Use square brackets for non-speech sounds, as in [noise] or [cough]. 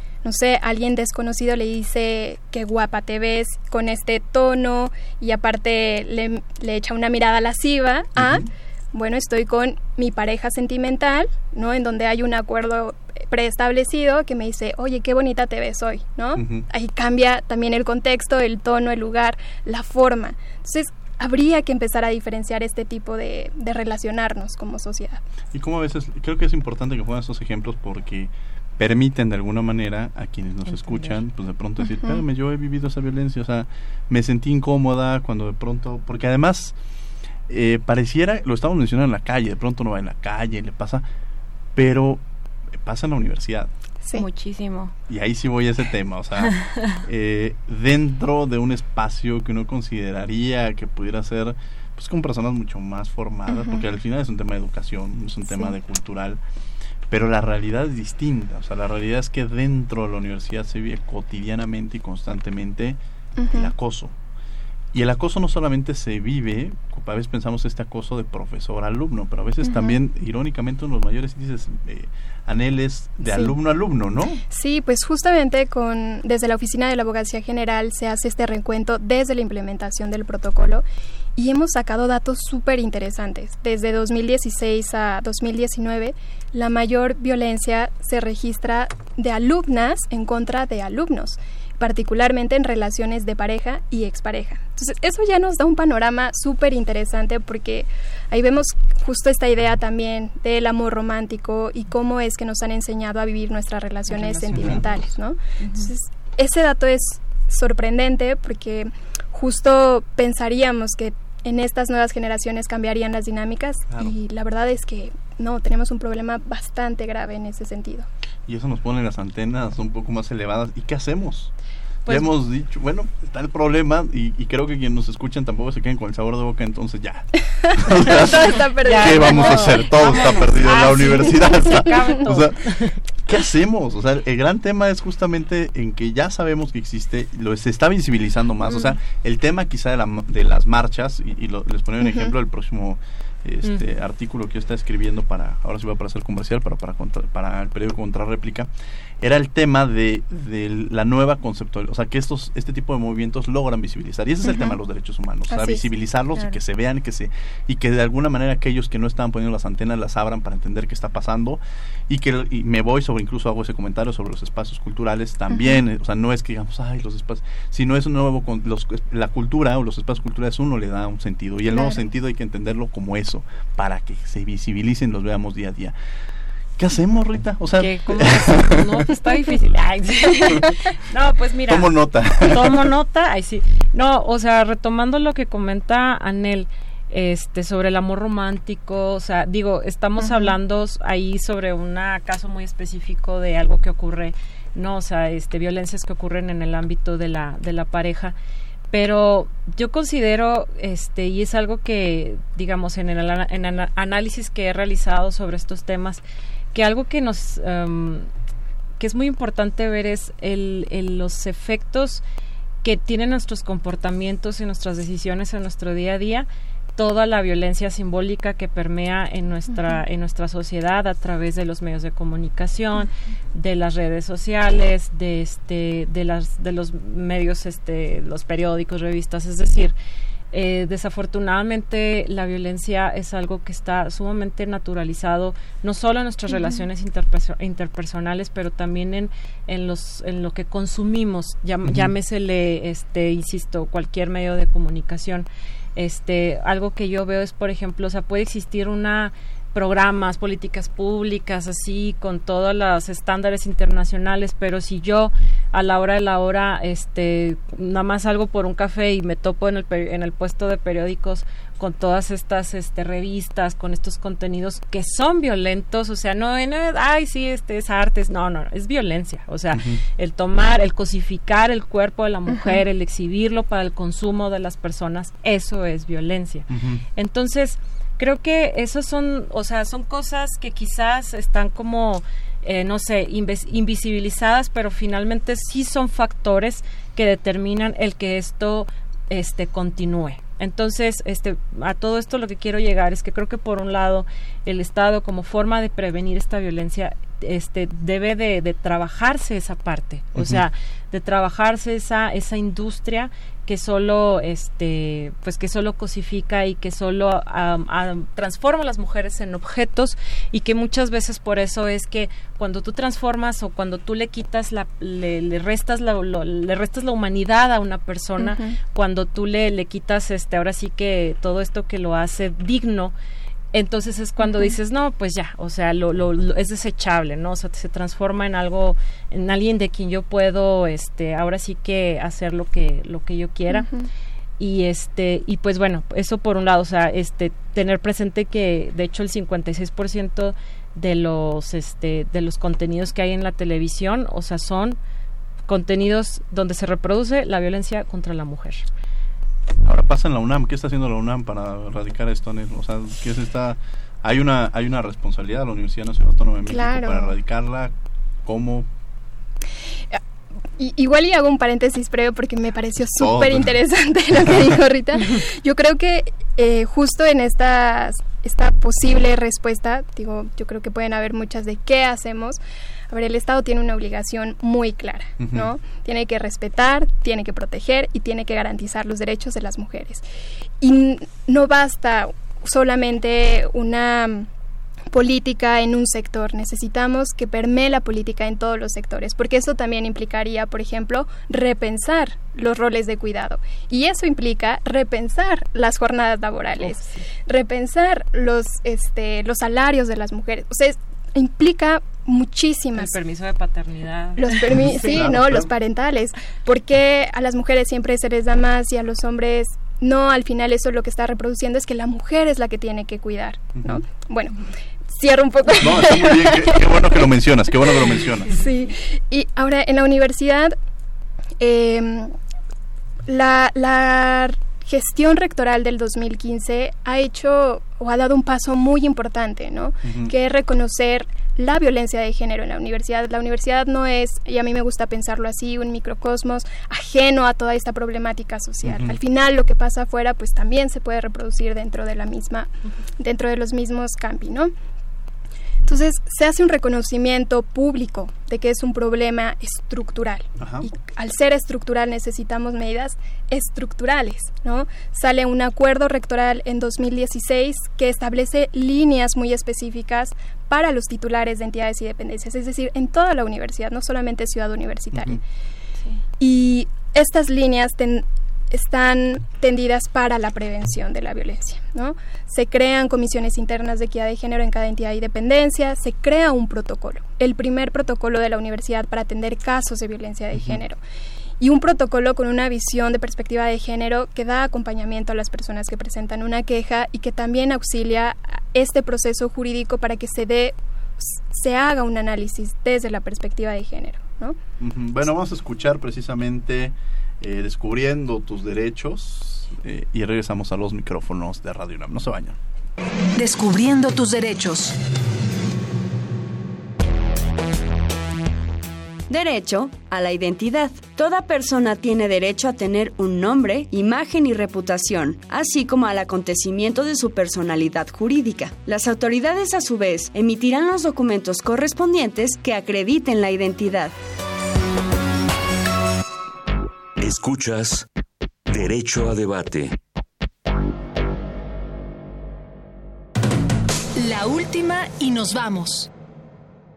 no sé, alguien desconocido le dice qué guapa te ves con este tono y aparte le, le echa una mirada lasciva a, bueno, estoy con mi pareja sentimental, ¿no? En donde hay un acuerdo preestablecido que me dice, oye, qué bonita te ves hoy, ¿no? Ahí cambia también el contexto, el tono, el lugar, la forma. Entonces, habría que empezar a diferenciar este tipo de, de relacionarnos como sociedad. Y como a veces, creo que es importante que pongan esos ejemplos porque permiten de alguna manera a quienes nos escuchan, pues de pronto decir, espérame, yo he vivido esa violencia, o sea, me sentí incómoda cuando de pronto, porque además eh, pareciera, lo estamos mencionando en la calle, de pronto no va en la calle, le pasa, pero pasa en la universidad. Sí. Muchísimo. Y ahí sí voy a ese tema, o sea, [laughs] eh, dentro de un espacio que uno consideraría que pudiera ser, pues con personas mucho más formadas, porque al final es un tema de educación, es un tema de cultural, pero la realidad es distinta, o sea, la realidad es que dentro de la universidad se vive cotidianamente y constantemente el acoso. Y el acoso no solamente se vive, a veces pensamos este acoso de profesor-alumno, pero a veces también, irónicamente, uno de los mayores índices eh, aneles de alumno-alumno, ¿no? Sí, pues justamente con desde la Oficina de la Abogacía General se hace este reencuentro desde la implementación del protocolo y hemos sacado datos súper interesantes. Desde 2016 a 2019, la mayor violencia se registra de alumnas en contra de alumnos particularmente en relaciones de pareja y expareja. Entonces, eso ya nos da un panorama súper interesante porque ahí vemos justo esta idea también del amor romántico y cómo es que nos han enseñado a vivir nuestras relaciones sentimentales, ¿no? Entonces, ese dato es sorprendente porque justo pensaríamos que en estas nuevas generaciones cambiarían las dinámicas y la verdad es que no, tenemos un problema bastante grave en ese sentido. Y eso nos pone las antenas un poco más elevadas. ¿Y qué hacemos? Pues, hemos dicho, bueno, está el problema y, creo que quienes nos escuchan tampoco se queden con el sabor de boca, entonces ya. [laughs] Todo está perdido. ¿Qué vamos a hacer? Todo está perdido en la ah, universidad. [laughs] o sea, ¿qué hacemos? O sea, el gran tema es justamente en que ya sabemos que existe, lo se está visibilizando más. O sea, el tema quizá de, la, de las marchas, y, les pongo un ejemplo, el próximo este artículo que yo estaba escribiendo para, ahora sí va para hacer comercial, para, para, para el periódico Contrarréplica, era el tema de, de la nueva conceptual, o sea, que estos este tipo de movimientos logran visibilizar. Y ese es el tema de los derechos humanos, o sea, visibilizarlos y que se vean que se y que de alguna manera aquellos que no estaban poniendo las antenas las abran para entender qué está pasando. Y que y me voy sobre incluso hago ese comentario sobre los espacios culturales también, o sea, no es que digamos, ay, los espacios, sino es un nuevo los, la cultura o los espacios culturales uno le da un sentido. Y el nuevo sentido hay que entenderlo como eso, para que se visibilicen, los veamos día a día. ¿Qué hacemos, Rita? O sea, [laughs] ¿Cómo no, pues está difícil. [laughs] No, pues mira. Tomo nota. [laughs] Tomo nota, ay sí. No, o sea, retomando lo que comenta Anel, este, sobre el amor romántico, o sea, digo, estamos hablando ahí sobre un caso muy específico de algo que ocurre, no, o sea, este, violencias que ocurren en el ámbito de la, de la pareja pero yo considero este y es algo que digamos en el, en el análisis que he realizado sobre estos temas que algo que nos em, que es muy importante ver es el, los efectos que tienen nuestros comportamientos y nuestras decisiones en nuestro día a día toda la violencia simbólica que permea en nuestra en nuestra sociedad a través de los medios de comunicación, de las redes sociales, de este de las de los medios este los periódicos, revistas, es decir, eh, desafortunadamente la violencia es algo que está sumamente naturalizado, no solo en nuestras relaciones interpersonales, pero también en, en, los, en lo que consumimos, llámesele, este, insisto, cualquier medio de comunicación. Este, algo que yo veo es, por ejemplo, o sea, puede existir una programas, políticas públicas, así, con todos los estándares internacionales, pero si yo a la hora de la hora, este, nada más salgo por un café y me topo en el, en el puesto de periódicos con todas estas este, revistas, con estos contenidos que son violentos, o sea, no, en, ay, sí, este es artes, no, no, es violencia, o sea, el tomar, el cosificar el cuerpo de la mujer, el exhibirlo para el consumo de las personas, eso es violencia. Entonces, creo que esos son, o sea, son cosas que quizás están como, eh, no sé, invisibilizadas, pero finalmente sí son factores que determinan el que esto este continúe. Entonces, este, a todo esto lo que quiero llegar es que creo que por un lado el Estado como forma de prevenir esta violencia este debe de, de trabajarse esa parte, o sea, de trabajarse esa esa industria que solo este pues que solo cosifica y que solo transforma a las mujeres en objetos y que muchas veces por eso es que cuando tú transformas o cuando tú le quitas la le, restas la le restas la humanidad a una persona cuando tú le le quitas este ahora sí que todo esto que lo hace digno entonces es cuando dices, no, pues ya, o sea, lo, lo, es desechable, ¿no? O sea, se transforma en algo, en alguien de quien yo puedo, este, ahora sí que hacer lo que, lo que yo quiera. Y este, y pues bueno, eso por un lado, o sea, este, tener presente que de hecho el 56% de los, este, de los contenidos que hay en la televisión, o sea, son contenidos donde se reproduce la violencia contra la mujer. Ahora pasa en la UNAM. ¿Qué está haciendo la UNAM para erradicar esto? O sea, ¿qué se está...? Hay una, hay una responsabilidad de la Universidad Nacional Autónoma de México para erradicarla. ¿Cómo? igual y hago un paréntesis previo porque me pareció súper interesante lo que dijo Rita. [laughs] Yo creo que eh, justo en esta posible respuesta, digo, yo creo que pueden haber muchas de qué hacemos, a ver, el Estado tiene una obligación muy clara, ¿no? Tiene que respetar, tiene que proteger y tiene que garantizar los derechos de las mujeres. Y no basta solamente una política en un sector, necesitamos que permee la política en todos los sectores, porque eso también implicaría, por ejemplo, repensar los roles de cuidado. Y eso implica repensar las jornadas laborales, repensar los, este, los salarios de las mujeres. O sea, implica muchísimas. El permiso de paternidad. Los [laughs] sí, no, los parentales. Porque a las mujeres siempre se les da más y a los hombres no, al final eso lo que está reproduciendo es que la mujer es la que tiene que cuidar, ¿no? Bueno, cierro un poco. No, está muy bien, [laughs] qué, bueno que lo mencionas, qué bueno que lo mencionas. Sí, y ahora en la universidad, em, la, la gestión rectoral del 2015 ha hecho o ha dado un paso muy importante, ¿no? Que es reconocer la violencia de género en la universidad. La universidad no es, y a mí me gusta pensarlo así, un microcosmos ajeno a toda esta problemática social. Al final lo que pasa afuera pues también se puede reproducir dentro de la misma, dentro de los mismos campi, ¿no? Entonces se hace un reconocimiento público de que es un problema estructural. Y al ser estructural necesitamos medidas estructurales, ¿no? Sale un acuerdo rectoral en 2016 que establece líneas muy específicas para los titulares de entidades y dependencias, es decir, en toda la universidad, no solamente ciudad universitaria. Y estas líneas están tendidas para la prevención de la violencia. ¿no? Se crean comisiones internas de equidad de género en cada entidad y dependencia, se crea un protocolo, el primer protocolo de la universidad para atender casos de violencia de género. Y un protocolo con una visión de perspectiva de género que da acompañamiento a las personas que presentan una queja y que también auxilia este proceso jurídico para que se dé se haga un análisis desde la perspectiva de género. ¿no? Bueno, vamos a escuchar precisamente eh, descubriendo tus derechos eh, y regresamos a los micrófonos de Radio UNAM. No se vayan. Descubriendo tus derechos. Derecho a la identidad. Toda persona tiene derecho a tener un nombre, imagen y reputación, así como al acontecimiento de su personalidad jurídica. Las autoridades a su vez emitirán los documentos correspondientes que acrediten la identidad. Escuchas Derecho a Debate. La última y nos vamos.